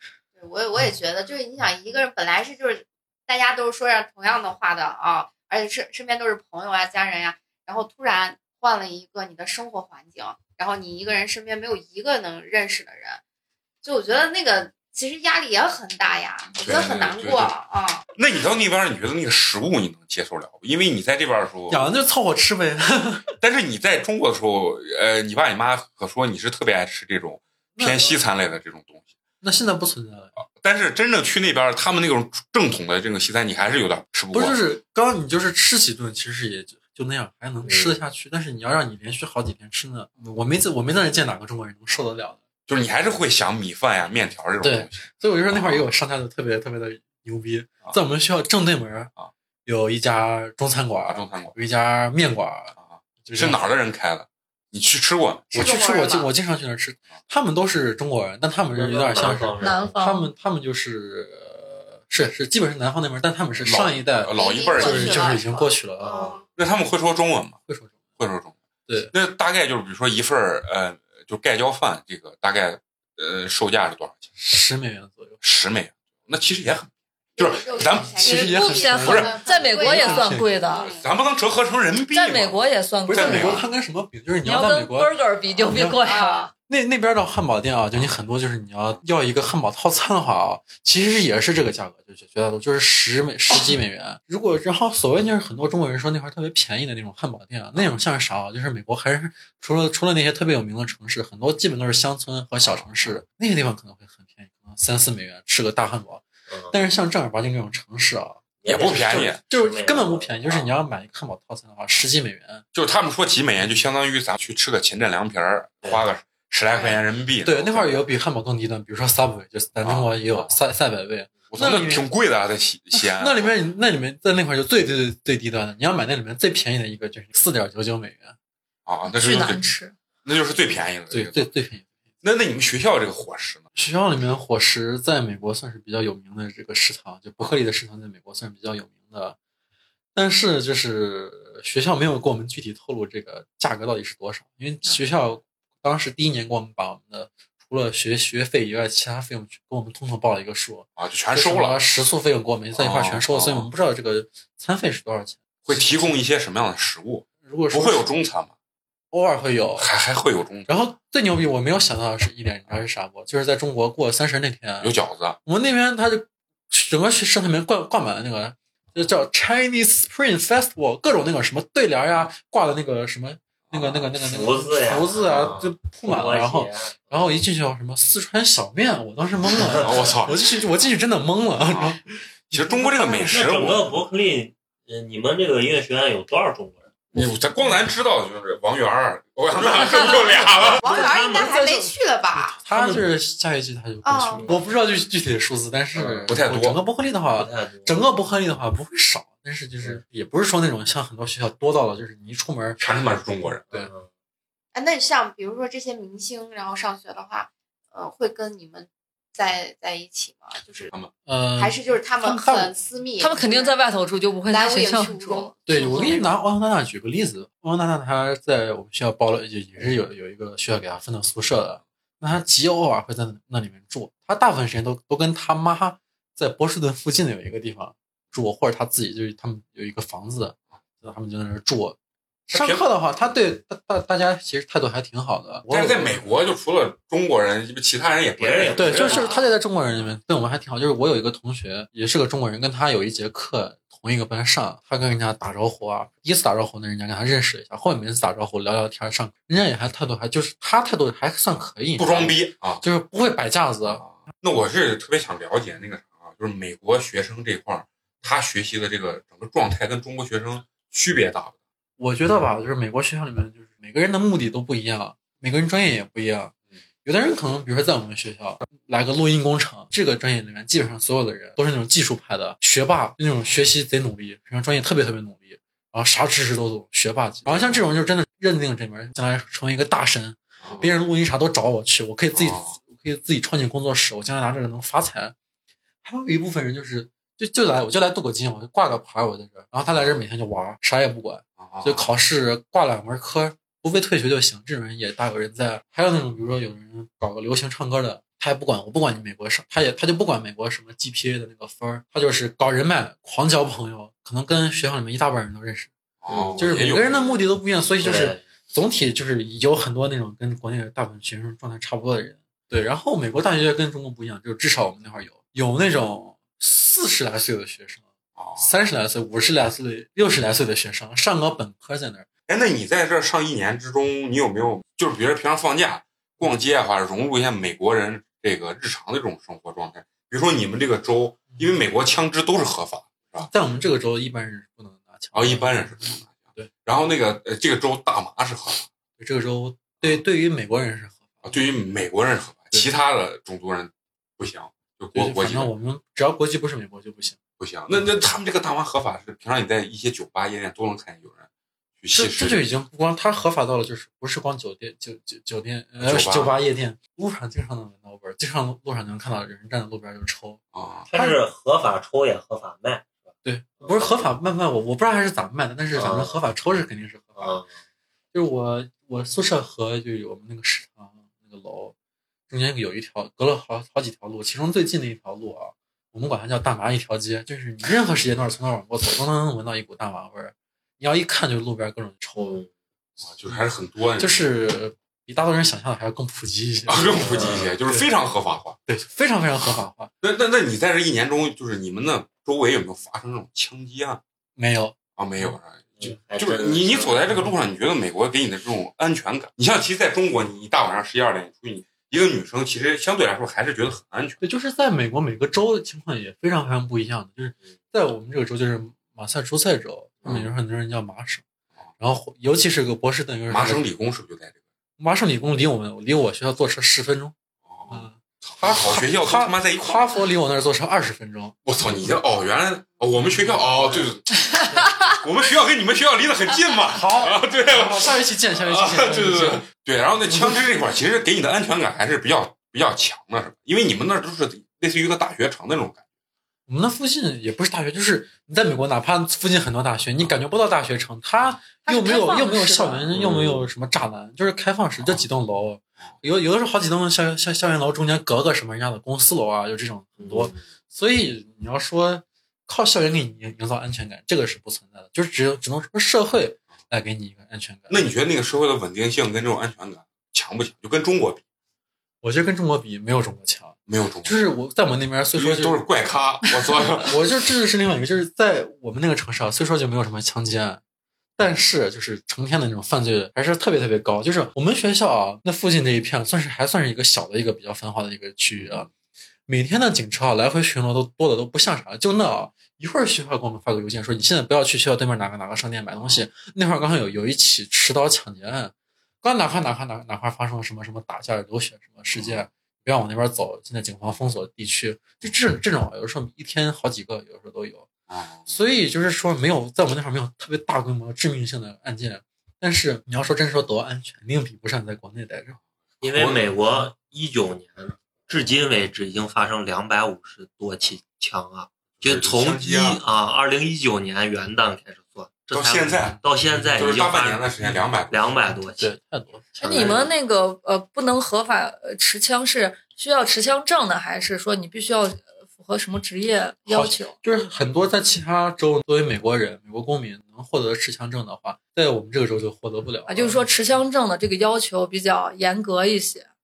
对我也我也觉得，就是你想一个人本来是就是大家都是说样同样的话的啊，而且身身边都是朋友啊、家人呀、然后突然换了一个你的生活环境，然后你一个人身边没有一个能认识的人，就我觉得那个其实压力也很大呀，我觉得很难对对过对啊。那你到那边儿，你觉得那个食物你能接受了不？因为你在这边儿的时候，养了就凑合吃呗。 但是你在中国的时候，呃，你爸你妈可说你是特别爱吃这种偏西餐类的这种东西。那现在不存在了，但是真正去那边儿，他们那种正统的这个西餐，你还是有点吃不不惯。是就是刚刚你就是吃几顿，其实也就就那样，还能吃得下嗯去。但是你要让你连续好几天吃呢，我没在我没在那见哪个中国人能受得了的。就是你还是会想米饭呀、面条这种对东西。所以我就说那会儿也有商家就特别特别的牛逼啊，在我们学校正对门儿啊有一家中餐啊，馆，中餐馆有一家面馆，啊，就是哪儿的人开的？你去吃过吗？我去吃中国人吗过，经我经常去那儿吃。啊他们都是中国人，但他们嗯是有点像嗯是南方他们他们就是呃是是基本是南方那边儿，但他们是老上一代老一辈儿已经就是过去就了是已经过去了啊，嗯，那他们会说中文吗？会说中会文。说中文。对，那大概就是比如说一份儿呃，就盖浇饭，这个大概呃售价是多少钱？十美元左右。十美元，那其实也很，就是肉咱肉片其实也不很便宜便宜不是在美国也算贵的，嗯咱不能折合成人民币吗。在美国也算不贵是在在美美国国，它它跟什么比？就是你你要要在美跟国 burger 比就比贵啊。啊，那那边的汉堡店啊，就你很多就是你要要一个汉堡套餐的话啊，其实也是这个价格，就是绝大多数就是十美十几美元。如果然后所谓就是很多中国人说那块儿特别便宜的那种汉堡店啊，那种像是啥啊？就是美国还是除了除了那些特别有名的城市，很多基本都是乡村和小城市，那些地方可能会很便宜，可能三四美元吃个大汉堡。嗯但是像正儿八经这种城市啊，也不便宜就是根本不便宜，就是你要买一个汉堡套餐的话，十几美元。就是他们说几美元，就相当于咱去吃个秦镇凉皮儿，花个十来块钱人民币。对，那块儿也有比汉堡更低的，比如说 Subway，就是咱中国也有赛赛百味，我操，那挺贵的啊，在 西西安。那里面那里面在那块儿就最最最最低端的，你要买那里面最便宜的一个就是四点九九美元，啊，那是巨最难吃。那就是最便宜了。最这个最最便宜。那那你们学校这个伙食呢？学校里面伙食在美国算是比较有名的这个食堂，就伯克利的食堂在美国算是比较有名的，但是就是学校没有给我们具体透露这个价格到底是多少，因为学校当时第一年给我们把我们的除了学学费以外，其他费用给我们统统报了一个数，啊，就全收了，食宿费用给我们在一块儿全收了，哦所以我们不知道这个餐费是多少钱。会提供一些什么样的食物？如果不说会有中餐吗？偶尔会有，还还会有中餐，然后最牛逼，我没有想到的是一点，你知道是啥不？就是在中国过三十那天，有饺子，啊我们那边他就整个食堂里面挂挂满了那个，就叫 Chinese Spring Festival，各种那个什么对联呀、挂的那个什么那个那个那个那个福字呀福字啊啊，就铺满了。然后然后我一进去，什么四川小面，我当时懵 啊了，我操！我进去我进去真的懵了。啊其实中国这个美食，那整我个伯克利，呃，你们这个音乐学院有多少中国人？我咱光咱知道的就是王源儿，我想那就就俩了。王源儿应该还没去了吧？他是下一季他就过去了啊哦，我不知道具具体的数字，但是嗯不太多我整个伯克利的不话，太多整个伯克利的话不会少，但是就是也不是说那种像很多学校多到了，嗯就是你一出门全他妈是中国人，对嗯啊，那像比如说这些明星，然后上学的话，呃，会跟你们在在一起吗？就是嗯呃，还是就是他他们们他们很私密，他们肯定在外头住，就不会来在无学影校去无住。踪。对，我给你拿汪洋大大举个例子，汪洋大大他在我们学校包了，也也是有有一个学校给他分的宿舍的，那他极偶尔会在那里面住，他大部分时间都都跟他妈在波士顿附近的有一个地方住，或者他自己就是他们有一个房子，他们就在那儿住。上课的话，他对大大大家其实态度还挺好的。我但是在美国，就除了中国人，其他人也不认识。对，就对是他就在中国人里面对我们还挺好。就是我有一个同学也是个中国人，跟他有一节课同一个班上，他跟人家打招呼啊，第一次打招呼呢，人家跟他认识了一下，后面每次打招呼聊聊天上，人家也还态度还就是他态度还算可以，不装，逼啊。就是不会摆架子。那我是特别想了解那个啥，啊就是美国学生这块儿，他学习的这个整个状态跟中国学生区别大不大？我觉得吧，就是美国学校里面，就是每个人的目的都不一样，每个人专业也不一样。有的人可能，比如说在我们学校来个录音工程，这个专业里面基本上所有的人都是那种技术派的学霸，就那种学习贼努力，然后专业特别特别努力，然后啥知识都懂，学霸级。然后像这种人就真的认定这门将来成为一个大神，啊别人录音啥都找我去，我可以自己，哦我可以自己创建工作室，我将来拿这个能发财。还有一部分人就是就就来我就来镀个金，我就挂个牌我在这儿，然后他来这儿每天就玩儿，啥也不管。啊就考试挂两门科，不被退学就行。这种人也大有人在。还有那种，比如说有人搞个流行唱歌的，他也不管，我不管你美国上，他也他就不管美国什么 GPA 的那个分儿，他就是搞人脉，狂交朋友，可能跟学校里面一大半人都认识。哦就是也每有个人的目的都不一样，所以就是对总体就是有很多那种跟国内的大部分学生状态差不多的人。对，然后美国大学跟中国不一样，就是至少我们那会儿有有那种四十来岁的学生，哦三十来岁、五十来岁、六十来岁的学生上个本科在那儿。哎，那你在这儿上一年之中，你有没有就是比如说平常放假逛街啊，或者融入一下美国人这个日常的这种生活状态？比如说你们这个州，因为美国枪支都是合法，在我们这个州，一般人是不能拿枪然的。哦后一般人是不能拿枪。对。然后那个呃，这个州大麻是合法对这个州对嗯对于美国人是合法啊，对于美国人是合法，对其他的种族人不行，就的，国对，国反籍正我们只要国籍不是美国就不行。不行。那那他们这个大麻合法是平常你在一些酒吧夜店都能看见有人去吸这食这就已经不光它合法到了，就是不是光酒店、酒酒酒店、呃酒吧酒吧、夜店，路上经常能闻到味儿，经常路路上能看到有人站在路边就抽。啊。它是合法抽也合法卖对，不是合法卖卖我我不知道还是咋卖的，但是咱嗯们啊合法抽是肯定是合法的。啊，就是我我宿舍和就有我们那个食堂那个楼中间有一条隔了好好几条路，其中最近的一条路啊，我们管它叫大麻一条街，就是你任何时间段从那儿往过走都能闻到一股大麻味儿，你要一看就路边各种抽，嗯，啊就是还是很多，啊就是比大多数人想象的还要更普及一些，更普及一些，就是非常合法化。对，非常非常合法化。那那那你在这一年中，就是你们的周围有没有发生这种枪击案没有，啊？没有是吧？就还就啊真是的你你是嗯走在这个路上，你觉得美国给你的这种安全感？你像其实在中国，你你大晚上十一二点你出去，一个女生其实相对来说还是觉得很安全。对，就是在美国每个州的情况也非常非常不一样的，就是在我们这个州就是马萨诸塞州，他们有很多人叫麻省，然后尤其是个波士顿，就是嗯麻省理工是不是就在这个？麻省理工离我们离我学校坐车十分钟，哦，嗯，他好学校都他妈在一块哈儿。佛离我那儿坐车二十分 钟，我操，你这哦，原来哦我们学校哦，对对，对我们学校跟你们学校离得很近嘛。好啊，对，下学期见， 下学啊期，见，对对对对，然后那枪支这块儿，其实给你的安全感还是比较比较强的，是吧？因为你们那儿都是类似于一个大学城那种感觉。我们那附近也不是大学，就是你在美国，哪怕附近很多大学，你感觉不到大学城，它它是又没有开放又没有式的校园，嗯哦又没有什么栅栏，就是开放式，就几栋楼，有有的时候好几栋校校校园楼中间隔个什么人家的公司楼啊，有这种很嗯多。所以你要说靠校园给你营营造安全感，这个是不存在的，就是只有只能说社会来给你一个安全感。那你觉得那个社会的稳定性跟这种安全感强不强？就跟中国比，我觉得跟中国比没有中国强，没有中国，就是我在我们那边虽因为说就都是怪咖。我操， 我就这就是另外一个，就是在我们那个城市啊，虽说就没有什么枪击案，但是就是成天的那种犯罪还是特别特别高。就是我们学校啊，那附近这一片算是还算是一个小的一个比较繁华的一个区域啊，每天的警车啊来回巡逻都多的都不像啥，就那啊。一会儿学校给我们发个邮件说你现在不要去学校对面哪个哪个商店买东西。那会儿刚好有有一起持刀抢劫案，刚哪块哪块哪哪块发生了什么什么打架流血什么事件，不要往那边走。现在警方封锁地区，就这这种有的时候一天好几个，有的时候都有。啊所以就是说，没有在我们那块儿没有特别大规模致命性的案件，但是你要说真说多安全，肯定比不上你在国内待着。因为美国一九年至今为止已经发生两百五十多起枪啊，就从枪击一啊啊二零一九年元旦开始算，这到才现在到现在就已是经嗯大半年的时间，两百两百多起，对，太多了。那你们那个呃，不能合法呃持枪是需要持枪证的，还是说你必须要呃符合什么职业要求？就是很多在其他州作为美国人、美国公民能获得持枪证的话，在我们这个州就获得不了啊，就是说持枪证的这个要求比较严格一些。